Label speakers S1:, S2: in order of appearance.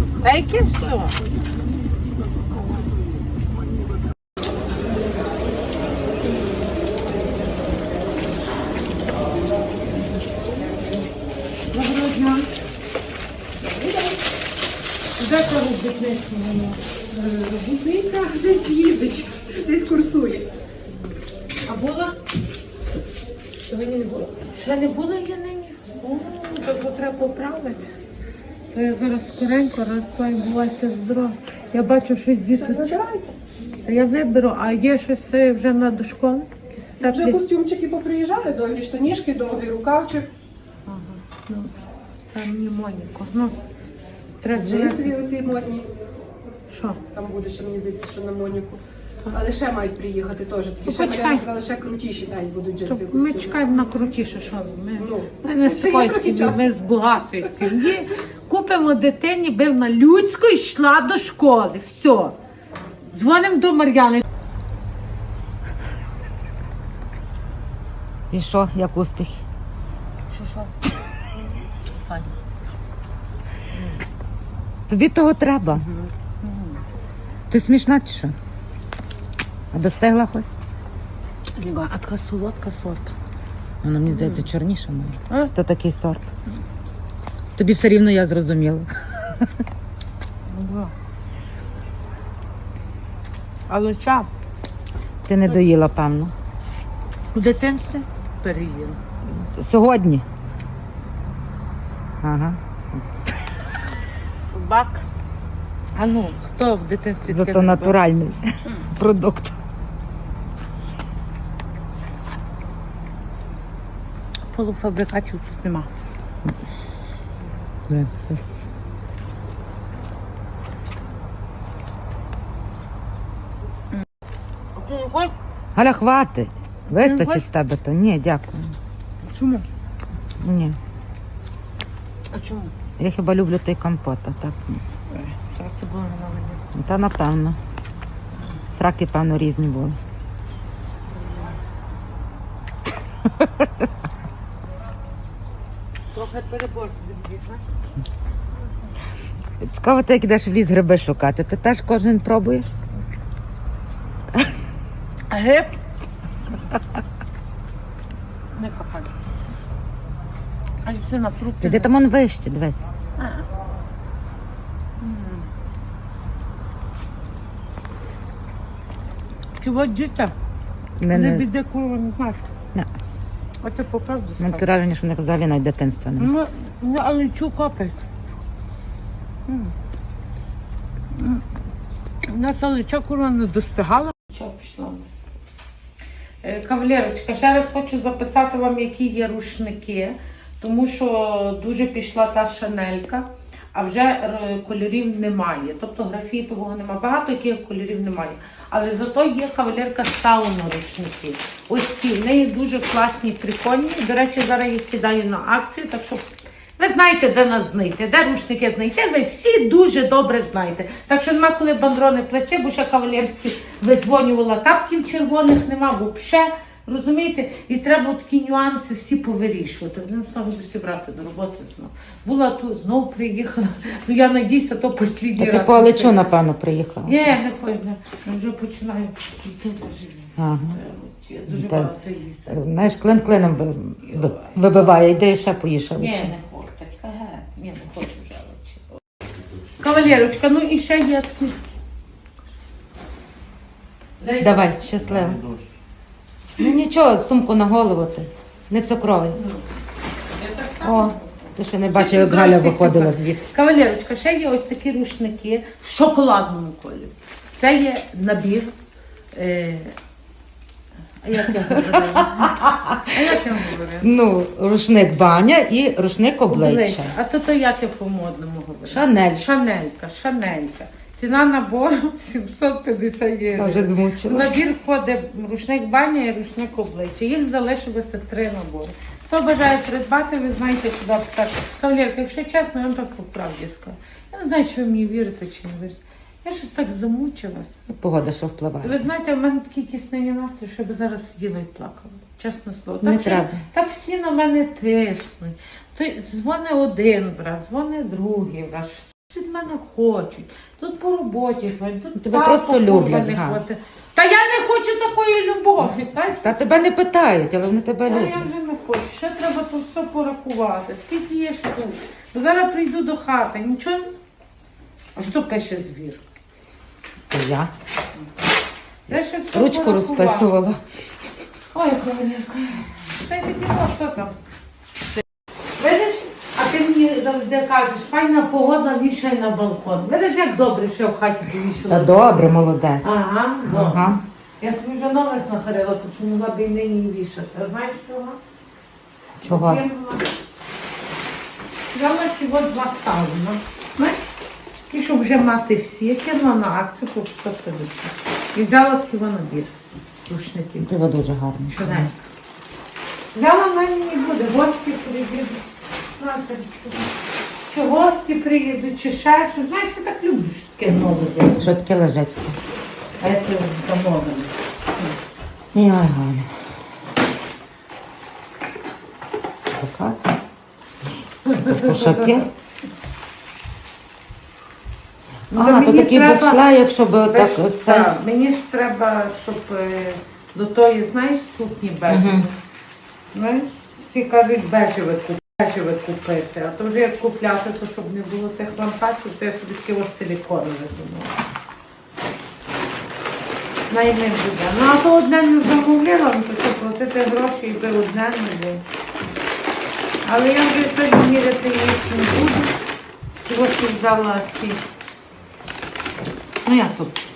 S1: Та яке все? Доброго дня. Де це робітниця мене?
S2: Робітниця десь їздить, було.
S1: Не було я нині? О, то треба поправити. То я зараз скоренько, і бувайте здорові. Я бачу, що діти. Та я виберу, а є щось е, вже на до школи? Якісь
S2: Вже
S1: теплі?
S2: костюмчики поприїжджали, довгі штанішки, довгий рукавчик,
S1: Ну, там мені Моніко. Ну, треба
S2: джинсові оці модні.
S1: Що?
S2: Там буде ще мені здається, що на Моніку. Але ще мають приїхати теж. Такі ще
S1: Ну, почекай.
S2: мене сказали, ще крутіші навіть будуть джинси.
S1: Ми
S2: костюми.
S1: чекаємо на крутіше, що ми.
S2: Ну,
S1: Ми не з
S2: ще є
S1: такої
S2: трохи
S1: сім'ї,
S2: часу.
S1: ми з багатої сім'ї. Купимо дитині, би вона людсько йшла до школи. Все. Дзвонимо до Мар'яни.
S3: І що, як успіх?
S1: Що що? Файно.
S3: Тобі того треба. Ти смішна чи що? А достигла хоч?
S1: Люба, а така солодка сорт.
S3: Вона мені здається чорніша може. То такий сорт. Тобі все рівно я зрозуміла.
S1: Але ча,
S3: Ти не доїла, певно.
S1: у дитинстві переїла.
S3: Сьогодні. Ага.
S1: Бак. А ну, хто в дитинстві таке
S3: Зато
S1: не
S3: натуральний продукт.
S1: Полуфабрикатів тут нема.
S3: Ось. Галя, хватить. Вистачить з тебе то. Ні, дякую.
S1: Чому?
S3: Ні.
S1: А чому?
S3: Я хіба люблю той компот, а так. ні.
S1: Серце було на мене.
S3: Та напевно. Сраки, певно, різні були.
S1: Трохи перебор собі, знаєш?
S3: Цікаво, ти як ідеш в ліс гриби шукати. Ти теж кожен пробуєш?
S1: Гриб? Не копай. Аж це на фрукти.
S3: Ти там он вище, дивись.
S1: Чого діти?
S3: Не,
S1: Не
S3: не,
S1: біде курва, не знаєш. А ти по правді
S3: Мене
S1: скажеш.
S3: таке враження, що в них взагалі навіть дитинства немає.
S1: Ну, ну, але чу. М. М. У нас алича курва не достигала. Що пішла? Е, Кавалерочка, ще раз хочу записати вам, які є рушники, тому що дуже пішла та шанелька, а вже е, кольорів немає. Тобто графітового немає. Багато яких кольорів немає. Але зато є кавалерка сауна рушники. Ось ці, в неї дуже класні, прикольні. До речі, зараз їх кидаю на акцію, так що ви знаєте, де нас знайти, де рушники знайти, ви всі дуже добре знаєте. Так що нема коли бандрони плести, бо ще кавалерці визвонювала тапків червоних, нема взагалі. Розумієте? І треба такі нюанси всі повирішувати. Ну, знову буду всі брати до роботи знову. Була тут, знову приїхала. Ну я надіюся, то послідній
S3: Та
S1: раз.
S3: ти по Алечу, напевно, приїхала.
S1: Ні, не хочу. Вже починаю йти на живі.
S3: Ага.
S1: Я дуже
S3: Так.
S1: багато їсти.
S3: Знаєш, клин клином ви- ви- вибиває, йди ще поїш
S1: Ні,
S3: Алечу.
S1: не хочу. Ага, ні, не хочу вже. Олечі. Кавалерочка, ну і ще є такі. Дай-
S3: Давай, щасливо. Ну нічого, сумку на голову ти. Не цукровий. О, ти ще не бачив, як Галя виходила звідси.
S1: Кавалерочка, ще є ось такі рушники в шоколадному кольорі. Це є набір. Е... А як я говорила? А як я говорила?
S3: Ну, рушник баня і рушник обличчя.
S1: А то то як я по-модному говорю?
S3: Шанель.
S1: Шанелька, шанелька. Ціна набору 750 євро.
S3: вже змучилась.
S1: набір входить рушник баня і рушник обличчя. Їх залишилося три набори. Хто бажає придбати, ви знаєте, куди писати. Кавалерка, якщо чесно, я вам так по правді скажу. Я не знаю, чи ви мені вірите, чи не вірите. Я щось так замучилась.
S3: Погода, що впливає.
S1: Ви знаєте, в мене такий кисний настрій, що я би зараз сиділа і плакала. Чесне слово.
S3: Не
S1: так, що-
S3: треба.
S1: так всі на мене тиснуть. Дзвони один брат, дзвони другий брат. Від мене хочуть. Тут по роботі дзвонять, тут
S3: Тебе
S1: папа
S3: просто
S1: курва
S3: люблять,
S1: не
S3: Га.
S1: хватить. Та я не хочу такої любові. Та,
S3: Та тебе не питають, але вони тебе
S1: та я
S3: люблять.
S1: вже не хочу. Ще треба то все порахувати. Скільки є штук. Ну, Зараз прийду до хати. Нічого. А що пише звір?
S3: То я
S1: Я ще все
S3: ручку
S1: порахувала.
S3: розписувала.
S1: Ой, кавалерка. Та й такі що там. Видиш, а ти мені завжди кажеш, файна погода, вішай на балкон. Видиш, як добре, що я в хаті повішала.
S3: Та добре, молоде.
S1: Ага, добре.
S3: Ага.
S1: Я собі вже нових нахарила, що могла б і нині вішати. А знаєш чого?
S3: Чого?
S1: Я Взяла всього два ставлена. Знаєш? І щоб вже мати всі, я кинула на акцію по 150. І взяла такий набір рушників.
S3: Тебе дуже гарно.
S1: Чудненько. Взяла в мене не буде, гості приїдуть. Знаєте, Чи гості приїдуть, чи ще щось. Знаєш, я так люблю що таке нове.
S3: Що таке лежить?
S1: А я це замовила.
S3: Ой, Галя. Показуй. Кошаки.
S1: Ну,
S3: А, то
S1: мені
S3: такий
S1: треба-
S3: без шлейок, щоб так
S1: Без-
S3: оце.
S1: так, мені ж треба, щоб е, до тої, знаєш, сукні бежеві. Знаєш, всі кажуть бежеве купити. Бежеве купити, а то вже як купляти, то щоб не було тих лампасів, то я собі такі ось силіконове думала. Найми буде. Ну, а то одне не замовляла, ну то що платити гроші і би одне не було. Але я вже сьогодні міряти їх не буду. Чого ти взяла ті? Ну як тут?